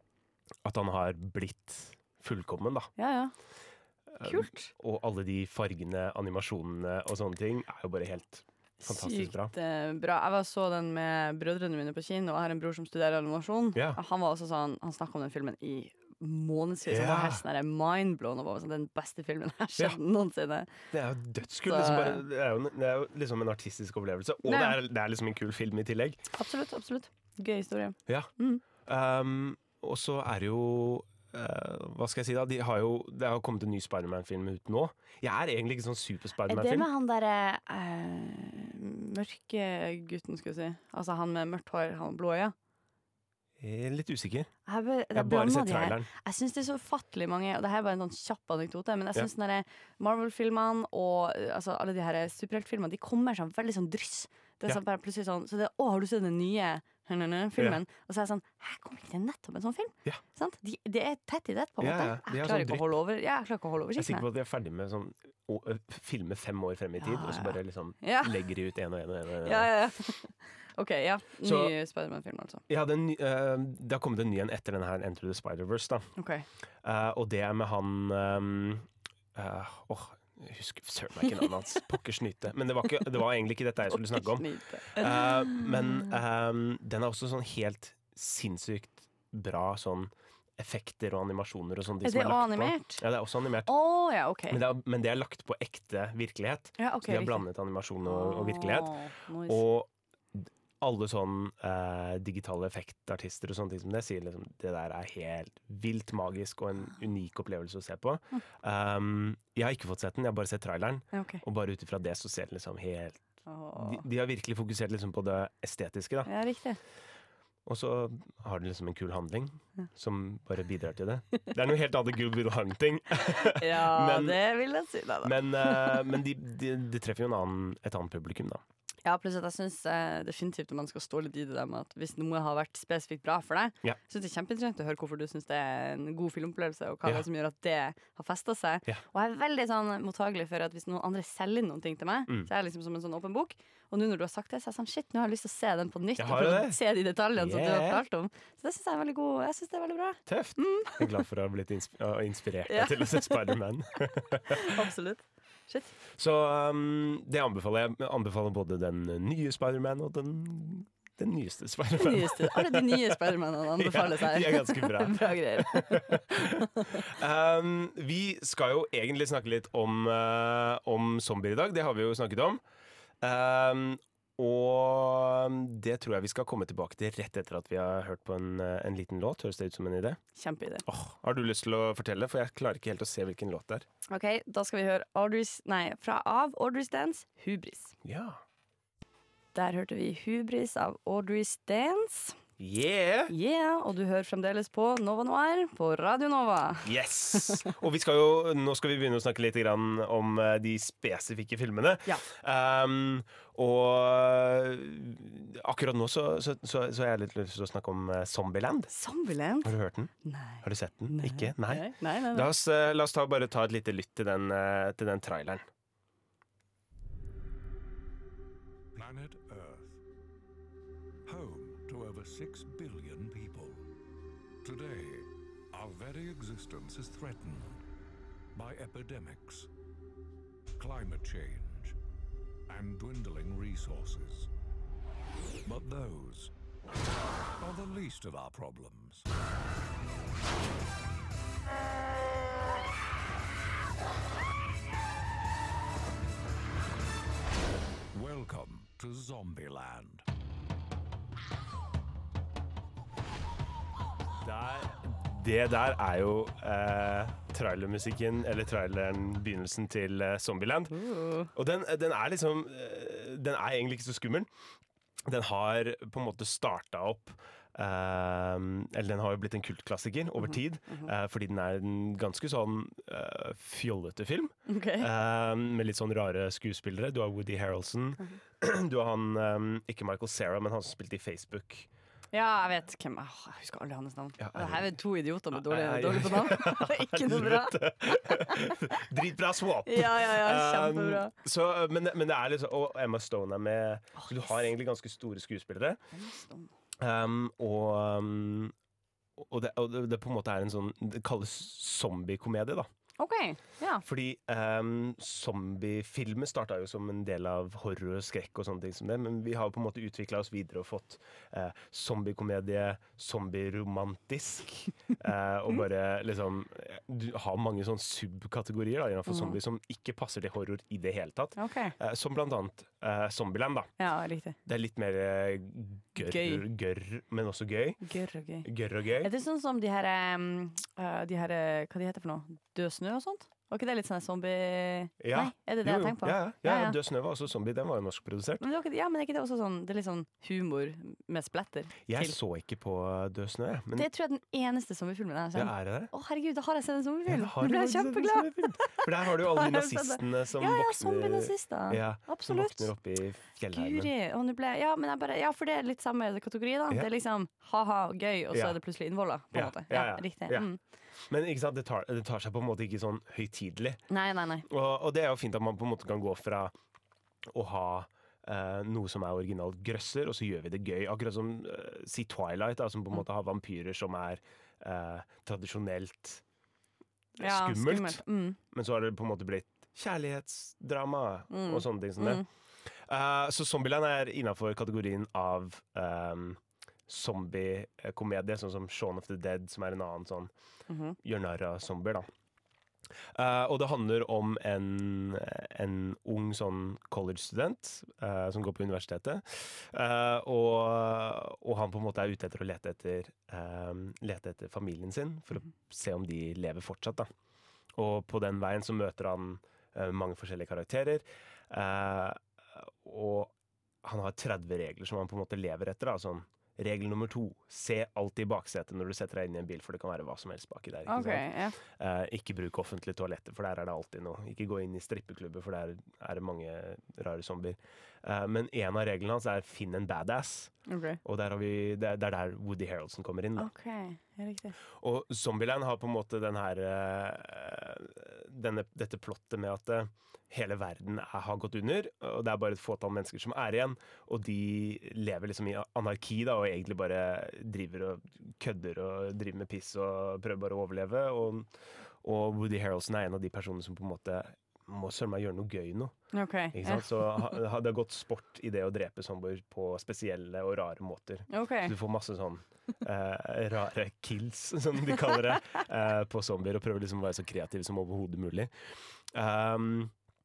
At han har blitt fullkommen, da. Ja, ja. Eh, Kult. Og alle de fargene, animasjonene og sånne ting er jo bare helt fantastisk Sykt bra. eh, bra. Jeg var så den med brødrene mine på kino, og jeg har en bror som studerer animasjon. Ja. Og han var også sånn, han snakka om den filmen i månedsvis. Han Ja. var helt sånn der mindblown og var sånn, den beste filmen jeg har Ja. sett noensinne. Det er jo dødskult. Så- Liksom bare, det, er jo, en- det er jo liksom en artistisk opplevelse. Og det Ja. er, det er liksom en kul film i tillegg. Absolutt, absolutt. Gøy historie. Ja. Mm. Um, og så er det jo eh, hva skal jeg si da? De har jo, det har jo kommet en ny Spiderman-film ut nå. Jeg er egentlig ikke sånn super Er det Spiderman-film. med han derre eh, mørke gutten, skulle jeg si? Altså han med mørkt hår, han med blå øyne? Jeg er Litt usikker. Jeg, be, Jeg har bare sett traileren. Jeg syns det er så ufattelig mange Og det her er bare en sånn kjapp anekdote, men jeg Ja. syns ja. Marvel-filmene og eh, altså, alle de her superheltfilmene De kommer sånn veldig sånn dryss. Det er Ja. sånn, bare plutselig sånn Så det er 'Å, har du sett den nye hønene, filmen?' Og så er jeg sånn Hæ, kom ikke det nettopp en sånn film? Ja. Sant? De, det er tett i tett, på en Ja, måte. ja, de Jeg har klarer sånn ikke å holde over ja, Jeg klarer ikke å holde Jeg er sikker oversikten. på at de er ferdig med sånn, å, ø, filme fem år frem i tid, og så bare liksom Ja. legger de ut én og én. Og en og en. Ja, ja, ja. OK, ja. Ny Så- Spiderman-film, altså. Ja, det, er en ny- eh, det har kommet en ny en etter denne her, Enter the Spider-Verse. da. OK. Eh, og det er med han um, Åh, jeg husker søren meg ikke navnet hans. Pokkers nyte. Men det var, ikke, det var egentlig ikke dette jeg skulle snakke om. Eh, men ehm, den er også sånn helt sinnssykt bra sånn effekter og animasjoner og sånn. de Er som det lagt på. animert? Ja, det er også animert. Å ja, OK. Men det er, men det er lagt på ekte virkelighet. Ja, ok, Så de har riktig. blandet animasjon og, og virkelighet. Å, nice. Og alle sånn eh, digitale effektartister og sånne ting som det sier liksom det der er helt vilt magisk og en unik opplevelse å se på. Hm. Um, jeg har ikke fått sett den, jeg har bare sett traileren. Ja, ok. Og bare ut ifra det så ser det liksom helt Åh. de, de har virkelig fokusert liksom på det estetiske, da. Ja, riktig. Og så har de liksom en kul handling som bare bidrar til det. Det er noe helt annet enn Good Will Hunting, Ja, Men- det vil jeg si. Nei, da. men, eh, men de, de, de treffer jo en annen, et annet publikum, da. Ja, pluss at jeg syns eh, definitivt at man skal stå litt i det der med at hvis noe har vært spesifikt bra for deg, Ja. synes det er kjempeinteressant å høre hvorfor du syns det er en god filmopplevelse, og hva Ja. det er som gjør at det har festa seg. Ja. Og jeg er veldig sånn mottagelig for at hvis noen andre selger inn noen ting til meg, Mm. så er jeg liksom som en sånn åpen bok. Og nå når du har sagt det, så er jeg sånn shit, nå har jeg lyst til å se den på nytt. Jeg Og har prøve jo å det. se de detaljene som du har Yeah. fortalt om. Så det syns jeg er veldig god. Jeg synes det er veldig bra. Tøft! Jeg er glad for å ha blitt insp å ha inspirert Ja. deg til å se Spiderman. Absolutt. Shit. Så um, det anbefaler jeg. Jeg Anbefaler både den nye Spiderman og den, den nyeste De Spiderman. nyeste, alle de nye Spidermanene anbefales Ja, her. de er ganske bra. bra greier. Um, vi skal jo egentlig snakke litt om, eh, om zombier i dag. Det har vi jo snakket om. Um, og det tror jeg vi skal komme tilbake til rett etter at vi har hørt på en, eh, en liten låt. Høres det ut som en idé? Kjempeidé. Åh, har du lyst til å fortelle? For jeg klarer ikke helt å se hvilken låt det er. Ok, da skal vi høre Audrey's, nei, fra av Audrey Dance, Hubris. Ja. Der hørte vi Hubris av Audrey Dance. Yeah! Yeah, og du hører fremdeles på Nova Noir på Radio Nova. Yes! Og vi skal jo, nå skal vi begynne å snakke litt grann om eh, de spesifikke filmene. Ja. Um, og akkurat nå så, så, så, så har jeg litt lyst til å snakke om eh, Zombieland. Zombieland? Har du hørt den? Nei. Har du sett den? Ikke? Nei. Nei, nei, nei. La oss, eh, la oss ta, bare ta et lite lytt til den, eh, til den traileren. Planet Earth. Home to over 6 billion people. Today, our very existence is threatened by epidemics, climate change, and dwindling resources. But those are the least of our problems. Welcome to Zombieland. det der er jo eh, trailermusikken, eller traileren, begynnelsen til eh, Zombieland. Og den, den er liksom eh, Den er egentlig ikke så skummel. Den har på en måte starta opp eh, Eller den har jo blitt en kultklassiker over tid, eh, fordi den er en ganske sånn eh, fjollete film. Ok. Eh, med litt sånn rare skuespillere. Du har Woody Harrelson. Du har han eh, Ikke Michael Sarah, men han som spilte i Facebook. Ja, jeg vet hvem Åh, Jeg husker alle hans navn. Ja, Det her er to idioter Ja, med dårlig, ja, ja. dårlig på navn. Ikke noe bra. Dritbra swap! Ja, ja, ja, Um, kjempebra. så, men, men det er liksom Og Emma Stone er med. Så du har egentlig ganske store skuespillere. Um, og um, og, det, og det, det på en måte er en sånn Det kalles zombiekomedie, da. Ok, ja. Fordi um, zombiefilmer starta jo som en del av horror og skrekk og sånne ting som det, men vi har på en måte utvikla oss videre og fått eh, zombiekomedie, zombieromantisk eh, Og bare liksom Du har mange sånne subkategorier da, innenfor Mm. zombie som ikke passer til horror i det hele tatt. Ok. Eh, som blant annet eh, Zombieland, da. Ja, riktig. Det er litt mer eh, gørr, Gøy. gørr, men også gøy. Gørr og gøy. Gørr og gøy. Er det sånn som de her, um, øh, de her øh, Hva de heter for noe? Død snø og sånt? Var ikke det litt sånn zombie Ja. Nei, er det Jo, det jeg jo. tenker på? Ja, ja. Ja, Mm. ja, ja. Død snø var også zombie. Den var jo norskprodusert. Men, det var ikke, ja, men er ikke det også sånn Det er litt sånn humor med splatter? Jeg til? så ikke på eh, Død snø, jeg, men Det tror jeg er den eneste zombiefilmen jeg har Ja, sett. er det det? Å, herregud, da har jeg sett en Ja, zombiefilm! det har Nå ble jo jeg faktisk en kjempeglad! zombiefilm. For der har du jo alle de Da har jeg sett det. nazistene som Ja, ja, våkner zombienazister. Ja, Absolutt. Som våkner oppe i fjellheimen. Guri! Og nå ble jeg- ja, men jeg bare, ja, for det er litt samme kategori, da. Ja. Det er liksom ha-ha, gøy, og så Ja. er det plutselig innvoller, på en Ja, måte. ja, Ja, ja. riktig. Ja. Mm. Men ikke sant, det tar, det tar seg på en måte ikke sånn høytidelig. Nei, nei, nei. Og, og det er jo fint at man på en måte kan gå fra å ha eh, noe som er originalt grøsser, og så gjør vi det gøy. Akkurat som eh, si Twilight, da, som på en Mm. måte har vampyrer som er eh, tradisjonelt Ja, Skummelt. Mm. Men så har det på en måte blitt kjærlighetsdrama og sånne ting som det. Mm. Eh, så Zombieland er innafor kategorien av um, zombiekomedie, sånn som Shaun of the Dead, som er en annen sånn Mhm. gjør narr av zombier, da. Eh, og det handler om en, en ung sånn college-student eh, som går på universitetet. Eh, og, og han på en måte er ute etter å lete etter, eh, lete etter familien sin for å se om de lever fortsatt. Da. Og på den veien så møter han eh, mange forskjellige karakterer. eh, og han har 30 regler som han på en måte lever etter. Da. Sånn, regel nummer to se alltid baksetet når du setter deg inn i en bil, for det kan være hva som helst baki der. Ikke Ok, sant? ja. Eh, ikke bruk offentlige toaletter, for der er det alltid noe. Ikke gå inn i strippeklubber, for der er det mange rare zombier. Eh, men en av reglene hans er 'finn en badass', Ok. og der har vi, det, er- det er der Woody Harroldson kommer inn. Da. Ok, ja, riktig. Og Zombieland har på en måte den her eh, denne, dette plottet med at eh, hele verden er, har gått under, og det er bare et fåtall mennesker som er igjen, og de lever liksom i anarki da, og egentlig bare driver og kødder og driver med piss og prøver bare å overleve. Og, og Woody Harrelson er en av de personene som på en måte må søren meg gjøre noe gøy nå. Ok, Ikke ja. sant? Så ha, ha- det har gått sport i det å drepe zombier på spesielle og rare måter. Ok, Så du får masse sånn eh, rare kills, som de kaller det, eh, på zombier. Og prøver liksom å være så kreativ som overhodet mulig. Um,